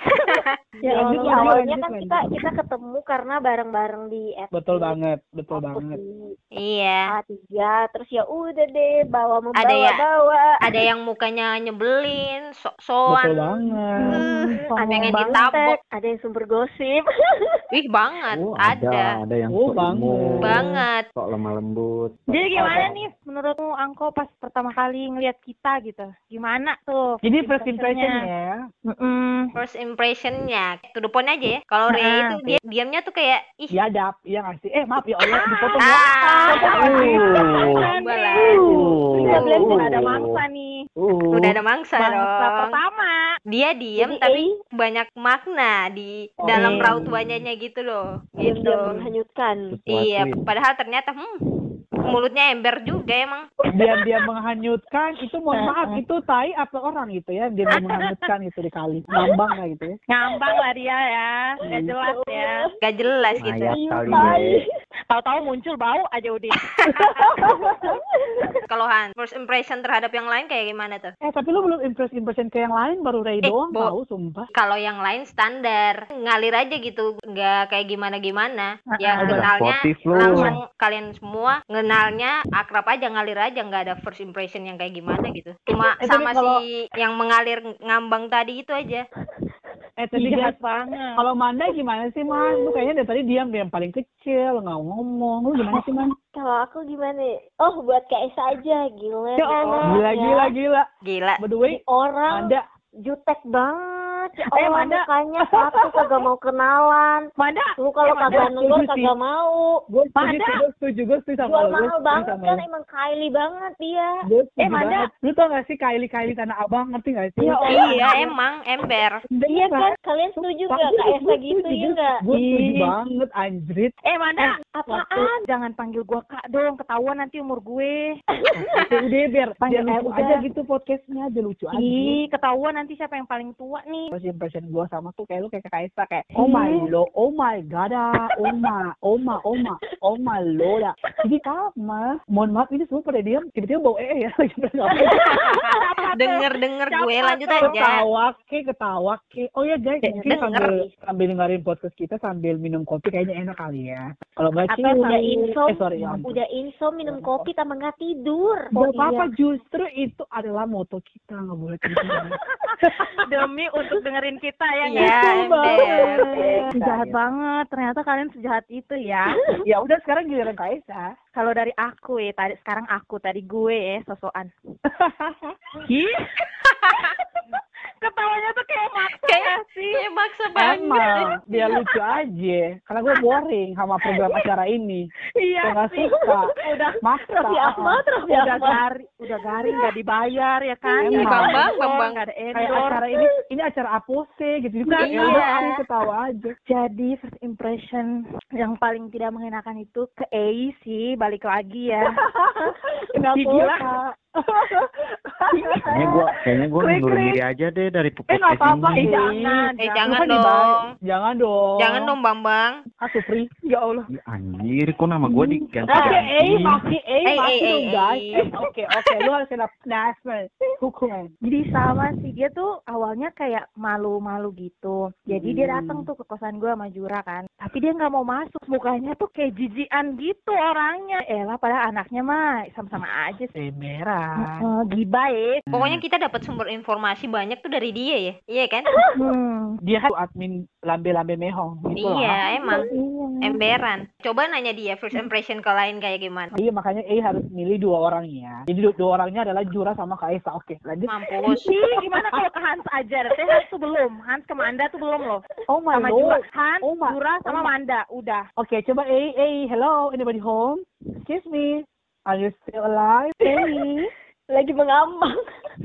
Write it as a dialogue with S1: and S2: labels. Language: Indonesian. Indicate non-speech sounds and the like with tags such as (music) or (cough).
S1: Ya,
S2: Lanjut,
S1: ini
S2: lanjut,
S1: awalnya
S2: lanjut,
S1: kan
S2: lanjut.
S1: kita kita ketemu karena bareng-bareng di.
S2: Betul banget, betul banget.
S1: di
S3: Iya.
S1: A3 terus ya udah deh bawa membawa
S3: Ada ya?
S1: bawa
S3: Ada yang mukanya nyebelin,
S2: Betul
S3: sok-sokan.
S2: banget.
S1: ada
S3: pengen
S1: yang
S3: ditabok.
S1: ada yang sumber gosip
S3: Ih banget,
S4: Oh,
S3: ada.
S4: Ada, ada yang
S2: Oh, banget.
S3: Banget.
S4: sok lemah lembut.
S5: Jadi gimana nih menurutmu Angko pas pertama kali ngeliat kita gitu? Gimana tuh?
S2: Jadi first impression
S5: impressionnya?
S2: ya.
S5: Mm-mm.
S3: First impressionnya, to the point aja ya. Kalau Ria
S5: Nah,
S3: itu dia diamnya tuh kayak ih
S2: iya nggak sih? Eh maaf ya Allah, dipotong ya.
S3: ah,
S4: Uh,
S3: coba lah.
S5: Udah belum
S4: Uh.
S5: ada mangsa nih.
S4: uh.
S3: Udah ada mangsa
S5: Mangsa
S3: dong.
S5: pertama.
S3: Dia diam
S1: Jadi,
S3: tapi banyak makna di
S2: Oh.
S3: dalam raut wajahnya gitu loh. Gitu.
S1: Diam-diam menghanyutkan
S4: Sesuatu
S3: Iya,
S4: itu.
S3: padahal ternyata hmm mulutnya ember juga emang.
S2: Diam-diam menghanyutkan, itu mohon maaf, itu tai apa orang gitu ya, dia menghanyutkan gitu di kali. Ngambang lah gitu ya.
S5: Ngambang lah dia ya. Gak jelas ya.
S3: Gak jelas gitu.
S4: Kali ya.
S5: Tahu-tahu muncul bau aja udah. (laughs)
S3: Kalau Han, first impression terhadap yang lain kayak gimana tuh?
S2: Eh tapi lu belum impress-impression ke yang lain, baru Ray
S3: Eh,
S2: doang
S3: Bo.
S2: tahu, sumpah.
S3: Kalau yang lain standar, ngalir aja gitu, nggak kayak gimana-gimana. Yang
S5: Ah,
S3: kenalnya
S4: Sportif lu.
S3: langsung kalian semua ngenalnya akrab aja ngalir aja nggak ada first impression yang kayak gimana gitu. Cuma
S2: Eh,
S3: sama
S2: kalau-
S3: si yang mengalir ngambang tadi itu aja.
S2: Eh tapi
S5: Iya
S2: guys,
S5: banget.
S2: kalau Manda gimana sih Man? Lu kayaknya dari tadi diam, dia yang paling kecil, nggak ngomong. Lu gimana sih Man?
S1: kalau aku gimana ya? oh buat KS aja gila
S5: Ya Allah.
S1: ya.
S2: gila, gila.
S3: Gila.
S2: By the way,
S1: orang
S2: Manda,
S1: jutek banget ya
S5: Eh, Manda.
S1: mukanya satu kagak mau kenalan
S5: Manda,
S1: lu kalau
S5: Eh,
S1: kagak
S2: sih.
S1: kagak mau
S2: gue setuju, gue setuju, gue setuju sama. Gue
S1: mahal banget
S2: sama
S1: kan emang Kylie banget dia
S2: Gue
S5: Eh,
S2: banget. Lu tau gak sih Kylie-Kylie Tanah Abang, ngerti gak sih?
S5: Ya
S3: Iya emang ember.
S1: iya kan kalian setuju gak kak Esa gitu ya gak
S2: Gue setuju banget, anjrit.
S5: eh Manda,
S1: apaan
S5: jangan panggil gua kak dong, ketahuan nanti umur gue.
S2: Udah biar,
S5: Panggil
S2: aja gitu podcastnya, aja lucu aja.
S5: Ih, ketahuan nanti siapa yang paling tua nih.
S2: First impression gue sama tuh kayak lu kayak Kaisa kayak oh my lo oh my god ah, oh my oh my oh my oh my lord ah. jadi sama. Mohon maaf ini semua pada diam tiba-tiba bau eh ya. (laughs) Lagi (laughs)
S3: Denger denger gue lanjut aja.
S2: ketawa ke ketawa ke. Oh ya guys mungkin
S3: denger.
S2: sambil sambil dengerin podcast kita sambil minum kopi kayaknya enak kali ya. Kalau nggak cium
S1: udah insom?
S2: eh sorry ya
S1: udah insom minum kopi tambah nggak tidur.
S2: Gak
S1: Oh,
S2: apa-apa
S1: iya.
S2: justru itu adalah moto kita nggak boleh tidur (laughs) (laughs)
S5: Demi untuk dengerin kita ya.
S3: Iya,
S5: nggak?
S3: ember.
S5: Jahat banget, ternyata kalian sejahat itu ya. (laughs)
S2: ya udah sekarang giliran Kaisa
S5: Kalau dari aku ya, tadi sekarang aku tadi gue ya sosokan. (laughs) Ketawanya tuh kayak maksa
S3: Kayak
S5: ya sih.
S3: kayak maksa banget.
S2: Emang, biar lucu aja. Karena gue boring sama program acara ini.
S5: Iya
S2: Gue gak
S5: sih.
S2: suka.
S5: Udah
S2: Maksa.
S1: Raffi Ahmad Raffi
S5: udah garing, udah garing nggak dibayar ya kan?
S2: Emang.
S5: Nggak ada
S3: Bambang, Bambang.
S5: nggak ada
S2: Kayak
S5: endorse.
S2: acara ini, ini acara apose gitu. Juga
S5: Nah,
S2: ya udah
S3: iya.
S2: aku ketawa aja.
S5: Jadi first impression yang paling tidak mengenakan itu ke A sih, balik lagi ya. (laughs)
S2: Kenapa?
S4: Kayaknya gua kayaknya gua
S2: Klik,
S4: mundurin
S2: klik.
S4: diri aja deh dari
S2: Eh
S4: podcast
S2: apa-apa.
S4: ini.
S2: Eh jangan.
S3: Eh, jangan
S2: Kan
S3: dong.
S2: Jangan dong.
S3: Jangan dong Bambang.
S2: Aku free. Ya Allah.
S4: Ya, anjir, kok nama gua diganti
S2: Oke, eh, maki, eh,
S3: Eh,
S2: maki
S3: eh,
S2: dong,
S3: eh,
S2: guys.
S3: eh.
S2: Eh, Oke, oke, lu harus kena punishment, hukuman.
S5: Jadi sama sih dia tuh awalnya kayak malu-malu gitu. Jadi dia
S2: Hmm.
S5: datang tuh ke kosan gue sama Jura kan. Tapi dia nggak mau masuk. Mukanya tuh kayak jijian gitu orangnya. Elah padahal anaknya mah sama-sama aja sih.
S2: Emberan.
S5: Oh, gibah ya.
S3: Pokoknya kita dapat sumber informasi banyak tuh dari dia ya. Iya kan?
S5: Hmm.
S2: Dia kan admin lambe-lambe mehong gitu lah.
S3: Iya, emang
S5: Iya.
S3: emberan. Coba nanya dia first impression ke lain kayak gimana.
S2: Iya makanya Eh harus milih dua orangnya. Jadi dua, dua orangnya adalah Jura sama Kaisa. Oke, lanjut.
S3: Mampus.
S5: Ih, gimana kalau ke Hans aja? Tapi Hans tuh belum. Hans ke Manda tuh belum loh.
S2: Oh my
S5: Sama Jura.
S2: lord.
S5: Hans,
S2: Oh my-
S5: Jura sama
S2: oh my-
S5: Manda. Udah.
S2: Oke, coba Eh, eh, hello, anybody home? Excuse me. Are you still alive? Eh,
S1: lagi mengambang